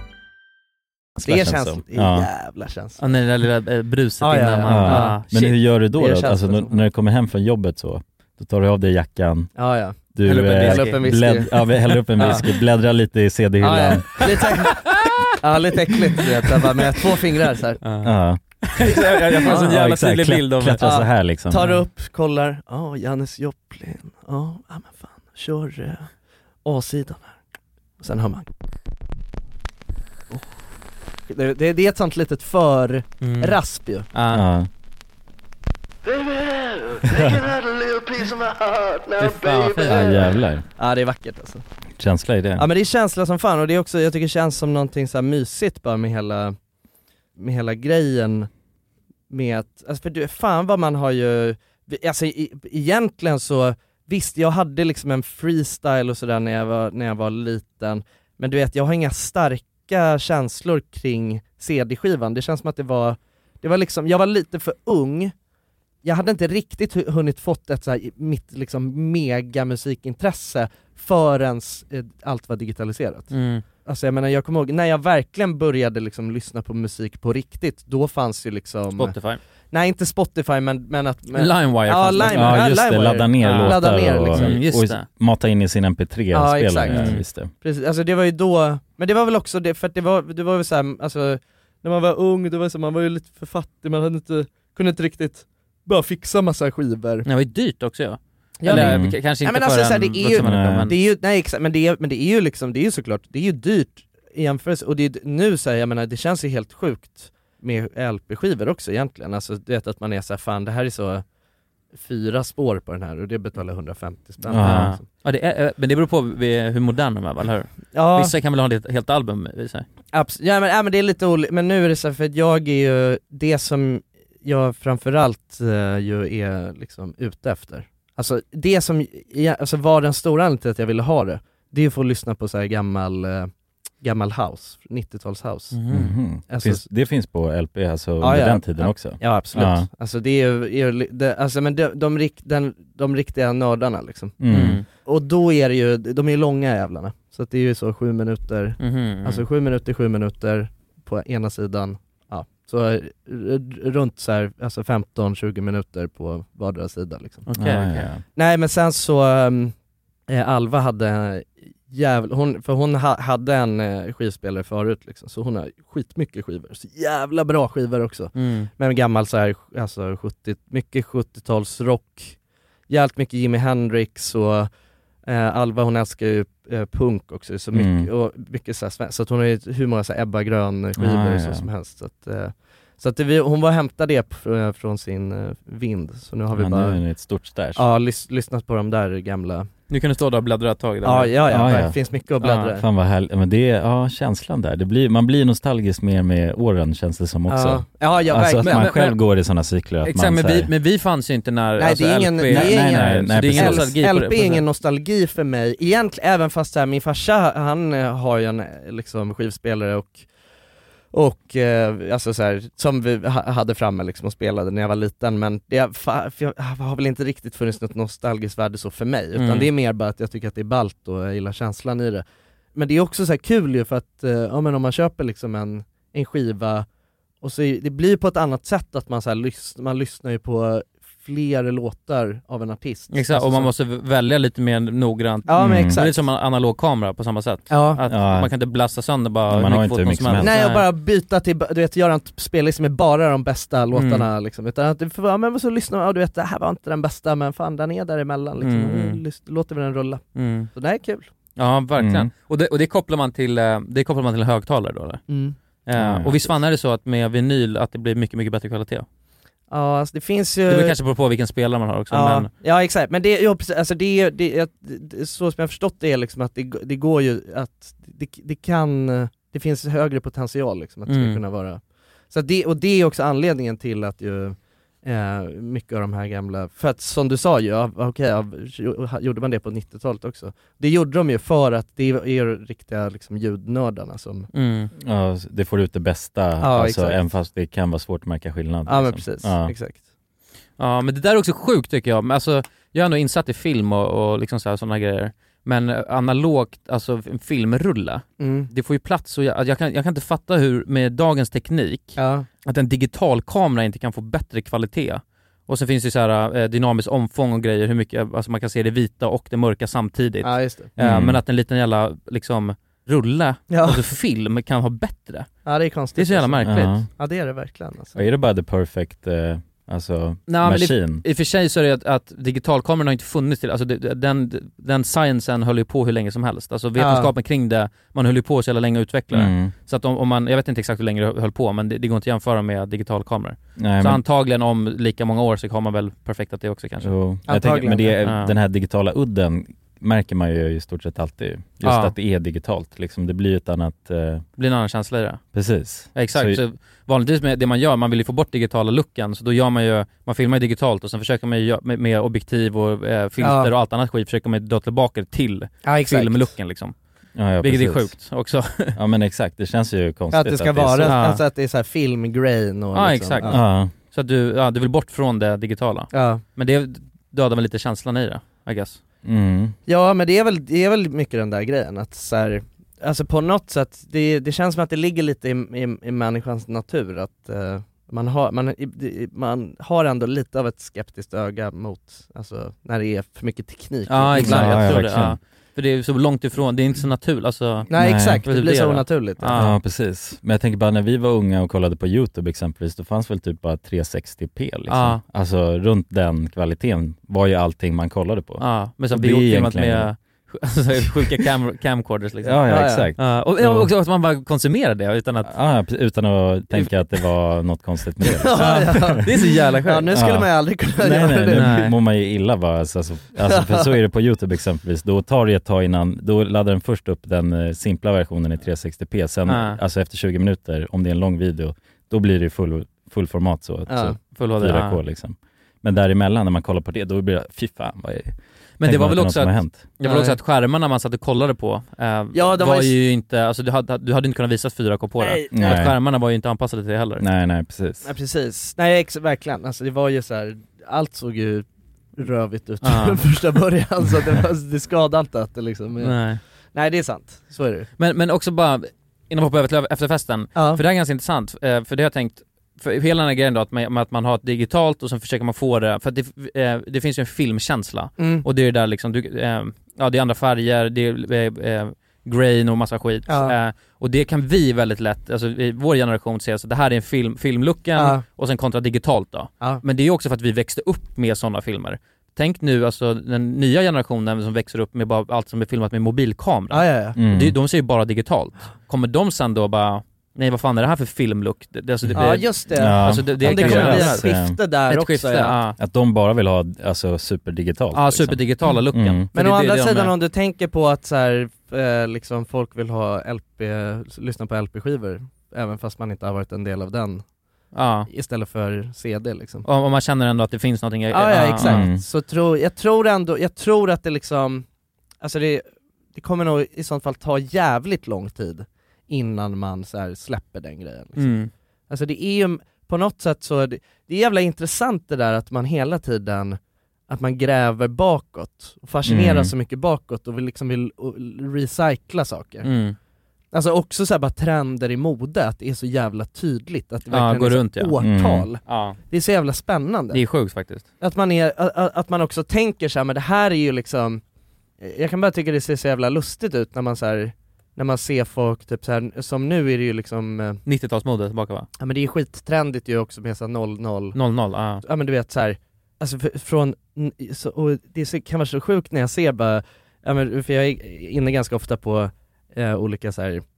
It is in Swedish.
Det känns känns, som. det Ja. är jävla känns. Ja, när det där lilla eh, bruset Ja, ja, innan ja. man... Ja. Ah, Men shit. hur gör du då? Det då? känns Alltså, det n- som. när du kommer hem från jobbet så, då tar du av dig jackan, Ja, ja. du Häller Häller upp eh, upp en whisky. en whisky. blädd- ja, vi häller upp en Ja. whisky, bläddrar lite i CD-hyllan. Ja, ja. Lite, ja, lite äckligt du vet, jag bara med två fingrar så här. Ja. jag, jag får en sån jävla exakt. tydlig Klätt- bild av Klättra Ja. så här liksom. Tar upp, kollar, ja Janis Joplin, ja ja, men fan, kör eh, A-sidan här. Och sen hör man oh. det, det, det är ett sånt litet för-rasp ju. Ah. Ja. Fy fan vad ja fint. jävlar, Ja det är vackert alltså. känsla i det. Ja men det är känsla som fan och det är också, jag tycker det känns som någonting så här mysigt bara med hela, med hela grejen med att, alltså för du, fan vad man har ju, vi- alltså e- egentligen så, visst jag hade liksom en freestyle och sådär när jag var, när jag var liten, men du vet jag har inga starka känslor kring CD-skivan, det känns som att det var, det var liksom, jag var lite för ung, jag hade inte riktigt hu- hunnit fått ett så här, mitt liksom megamusikintresse förrän eh, allt var digitaliserat. Mm. Alltså jag menar, jag kommer ihåg när jag verkligen började liksom lyssna på musik på riktigt, då fanns ju liksom Spotify. Nej inte Spotify men, men att... Men, Limewire ja, fanns det. Lime, Ja just det, ladda ner Ja. låtar Ladda ner, och, liksom. Mm, just och det. mata in i sin Ja, mp3-spelare. exakt. Ja, Mm. just det. Precis, alltså det var ju då, men det var väl också det, för att det var, det var ju såhär, alltså när man var ung, det var så, här, man var ju lite för fattig, man hade inte, kunde inte riktigt bara fixa massa skivor. Det var ju dyrt också ja. Ja, Eller men- k- kanske Nej, inte men alltså, för så här, en det är ju- vuxen människa, Nej. men- Det är ju, nej exakt, men det är, men det är ju liksom, det är ju såklart, det är ju dyrt i jämförelse, och det är, nu så här, jag menar det känns ju helt sjukt med LP-skivor också egentligen. Alltså du vet att man är så här, fan det här är så fyra spår på den här och det betalar 150 spänn. Ja. Ja, det är, eh, men det beror på vi- hur moderna de är väl, eller hur? Ja. Vissa kan väl ha ett helt album i sig? Abs- ja, men, ja men det är lite olika, men nu är det så här, för att jag är ju det som jag framförallt eh, ju är liksom ute efter. Alltså det som, ja, alltså var den stora anledningen till att jag ville ha det, det är att få lyssna på så här gammal, eh, gammal house, 90-tals house. Mhm. Alltså- finns, det finns på LP alltså Ja, under ja. den tiden ja, också? Ja absolut. Ja. Alltså det är ju, är ju det, alltså men de, de, rik, den, de riktiga nördarna liksom. Mm. Och då är det ju, de är ju långa jävlarna. Så att det är ju så sju minuter, Mhm, mm. alltså sju minuter, sju minuter på ena sidan, ja. Så eh, r- runt så här, alltså 15-20 minuter på vardera sida liksom. Okej, Ja, okej. ja, ja. Nej men sen så, ehm, eh, Alva hade jävla, hon, för hon ha, hade en eh, skivspelare förut liksom, så hon har skitmycket skivor, så jävla bra skivor också. Mm. Men gammal så här, alltså 70, mycket 70-talsrock, jävligt mycket Jimi Hendrix och eh, Alva hon älskar ju eh, punk också, så mycket, Mm. och mycket så, här, sven- så att hon har ju hur många så här, Ebba Grön-skivor Ah, så ja. som helst. Så att, eh, så att det, vi, hon var och hämtade det pr- från sin eh, vind, så nu har vi ja, bara Nu är det ett stort stash. ja, lys, lyssnat på de där gamla, Nu kan du stå där och bläddra ett tag där. ja ja, ja, Ah, Ja, ja. det finns mycket att bläddra i. Fan vad härligt, men det är, ja känslan där, det blir, man blir nostalgisk mer med åren känns det som också. Ja, ja, ja alltså att verkligen. man men- själv men- går i sådana cykler att Exakt, man men så här, vi, men vi fanns ju inte när Nej, alltså, det är ingen- LP, det är ingen- nej, nej, så det är ingen precis. nostalgi på det. LP är ingen nostalgi för mig, egentligen, även fast så här, min farsa han eh, har ju en eh, liksom, skivspelare och, och eh, alltså så här, som vi ha, hade framme liksom, och spelade när jag var liten men det, fa, för jag har väl inte riktigt funnits något nostalgiskt värde så för mig utan Mm. det är mer bara att jag tycker att det är ballt och jag gillar känslan i det. Men det är också så här kul ju för att eh, ja, men om man köper liksom en, en skiva och så är, det blir på ett annat sätt att man, så här, lys, man lyssnar ju på fler låtar av en artist. Exakt, Alltså och man så- måste välja lite mer noggrant. Ja men Mm. Det är exakt. lite som en analog kamera på samma sätt. Ja. Att Ja. man kan inte blasta sönder bara Man har hur mycket inte foton hur mycket som som helst. helst. Nej och bara byta till, du vet göra en spellista med bara de bästa Mm. låtarna liksom. Utan att det får vara, men så lyssnar man, ja, du vet det här var inte den bästa men fan den är däremellan liksom. Mm, mm. Lys- Låter vi den rulla. Mm. Så det här är kul. Ja, verkligen. Mm. Och, det, och det kopplar man till, eh, det kopplar man till en högtalare då eller? Eh, Ja, och visst fan är det så att med vinyl att det blir mycket, mycket bättre kvalitet? Ja alltså, det finns ju... Det beror kanske på, på vilken spelare man har också ja, men ja exakt, men det, ja, precis, alltså det, är- det, är- det, så som jag har förstått det är liksom att det, g- det går ju att, det, det kan, det finns högre potential liksom att det Mm. ska kunna vara. Så att det, och det är också anledningen till att ju eh, mycket av de här gamla, för att som du sa ju, ja, okej, ja, gjorde man det på 90-talet också? Det gjorde de ju för att det är ju riktiga liksom, ljudnördarna som, mm. ja, det får ut det bästa, alltså, exakt. även fast det kan vara svårt att märka skillnad. ja men liksom. precis, Ja. exakt. Ja men det där är också sjukt tycker jag, men alltså jag är ändå insatt i film och, och liksom så här, sådana grejer. Men eh, analogt, alltså en filmrulle, Mm. det får ju plats och jag, jag, kan, jag kan inte fatta hur, med dagens teknik, Ja. att en digital kamera inte kan få bättre kvalitet. Och sen finns det ju så här eh, dynamiskt omfång och grejer, hur mycket, alltså man kan se det vita och det mörka samtidigt. ja, just det. Eh, Mm. Men att en liten jävla liksom rulle, Ja. alltså film, kan ha bättre. ja det är konstigt. Det är så jävla alltså. märkligt. Ja. Ja det är det verkligen alltså. Och är det bara the perfect, eh, alltså, Nej, men det- machine? I och för sig så är det att, att digitalkameran har inte funnits till, alltså det- det- den, den sciencen höll ju på hur länge som helst. Alltså vetenskapen kring det, man höll ju på så jävla länge att utveckla det. Mm. Så att om, om man, jag vet inte exakt hur länge det höll på men det, det går inte att jämföra med digitalkameror. Nej, Så men, antagligen om lika många år så har man väl perfektat det också kanske. jo, jag tänker, men det, Antagligen, ja. den här digitala udden märker man ju i stort sett alltid. Just Ja. att det är digitalt liksom, det blir ett annat, eh, Det blir en annan känsla i det. precis. Ja, Exakt, så, vanligtvis med det man gör, man vill ju få bort digitala luckan så då gör man ju, man filmar ju digitalt och sen försöker man ju gö- med, med objektiv och eh, filter Ja. och allt annat skit försöker man ju dra tillbaka det till Ja, exakt. filmlucken liksom. ja, ja, Vilket är precis. sjukt också. Ja men exakt, det känns ju För konstigt att det ska är vara, så. alltså att det är så här filmgrain och Ja, liksom. exakt. Ja. Ja. så att du, ja, du vill bort från det digitala. Ja. Men det dödar väl lite känslan i det, I guess. Mm. ja men det är, väl, det är väl mycket den där grejen att så här, alltså på något sätt, det, det känns som att det ligger lite i, i, i människans natur att eh, man, har, man, i- i- man har ändå lite av ett skeptiskt öga mot, alltså när det är för mycket teknik. Mm. Ja exakt, Ja, jag ja, tror det. verkligen. Ja. För det är ju så långt ifrån, det är inte så naturligt, alltså Nej, Nej, exakt, det precis, blir det så är det. onaturligt. Ja. Ja. precis. Men jag tänker bara när vi var unga och kollade på YouTube exempelvis, då fanns väl typ bara 360p liksom. Ja. Alltså runt den kvaliteten var ju allting man kollade på. Ja, men så Och det är videofilmat egentligen- med alltså, så här sjuka cam camcorders liksom. Ja, ja, exakt. Ja, och, och också att man bara konsumerar det utan att... Ja, utan att tänka att det var något konstigt med det. Ja, ja. Det är så jävla skönt. Ja, nu skulle man ju aldrig kunna nej, göra nej, det. nu mår man ju illa bara. Alltså, alltså, alltså, för så är det på YouTube exempelvis. Då tar det ett tag innan, då laddar den först upp den eh, simpla versionen i 360p. Sen, Ja. alltså efter 20 minuter, om det är en lång video, då blir det ju full, full format så. Ja, så full HD, 4K ja. liksom. Men däremellan när man kollar på det, då blir det, fy fan vad är Men Tänk det var om väl något också som har att, hänt. det var väl också Nej. att skärmarna man satt och kollade på eh, Ja, var, de var ju- ju inte, alltså du hade, du hade inte kunnat visa 4K på det. Nej. Och att Nej. skärmarna var ju inte anpassade till det heller. Nej, nej precis. Nej precis, nej ex- verkligen, alltså det var ju så här, allt såg ju rövigt ut Ja. från första början så att det, var, det skadade inte att det liksom Nej. nej det är sant, så är det ju. Men, men också bara, innan vi hoppar över till efterfesten, för det här är ganska intressant, eh, för det har jag tänkt, för hela den här grejen då att man, med att man har ett digitalt och sen försöker man få det, för att det, eh, det finns ju en filmkänsla Mm. och det är ju där liksom, du, eh, ja det är andra färger, det är eh, eh, grain och massa skit. Ja. Eh, och det kan vi väldigt lätt, alltså i vår generation ser så att det här är en film, filmluckan Ja. och sen kontra digitalt då. Ja. Men det är ju också för att vi växte upp med sådana filmer. Tänk nu alltså den nya generationen som växer upp med bara allt som är filmat med mobilkamera. Ja, ja, ja. Mm. Det, de ser ju bara digitalt. Kommer de sen då bara, nej vad fan är det här för filmlook? Det, det, alltså, det, Ja just det, Ja. Alltså, det, det, Om det kan kommer göras. bli eh, ett skifte där Ett också skifte, ja. ja. Att de bara vill ha alltså, superdigitalt. Ja, superdigitala looken. Liksom. Mm. Men det å är andra det de sidan är. om du tänker på att så här, eh, liksom folk vill ha LP, lyssna på LP-skivor även fast man inte har varit en del av den Ja. istället för CD liksom Om, om man känner ändå att det finns någonting. Ja, ja exakt. Mm. Så tro, jag tror ändå, jag tror att det liksom, alltså det, det kommer nog i sånt fall ta jävligt lång tid innan man så här släpper den grejen. Liksom. Mm. Alltså det är ju, på något sätt så, är det, det är jävla intressant det där att man hela tiden, att man gräver bakåt, och fascineras Mm. så mycket bakåt och vill liksom vill och, recycla saker. Mm. Alltså också så här bara trender i mode, att det är så jävla tydligt att det Ja, verkligen går är så runt, ja. årtal. Mm. Ja. Det är så jävla spännande. Det är sjukt faktiskt. Att man, är, a- a- att man också tänker så här, men det här är ju liksom Jag kan bara tycka det ser så jävla lustigt ut när man så här, När man ser folk typ så här, som nu är det ju liksom eh, 90-talsmode tillbaka va? Ja men det är skittrendigt ju också med så här 00 00, ja. Ja men du vet så här, Alltså för, från, n- så, och det är så, kan vara så sjukt när jag ser bara Ja men för jag är inne ganska ofta på eh, olika så här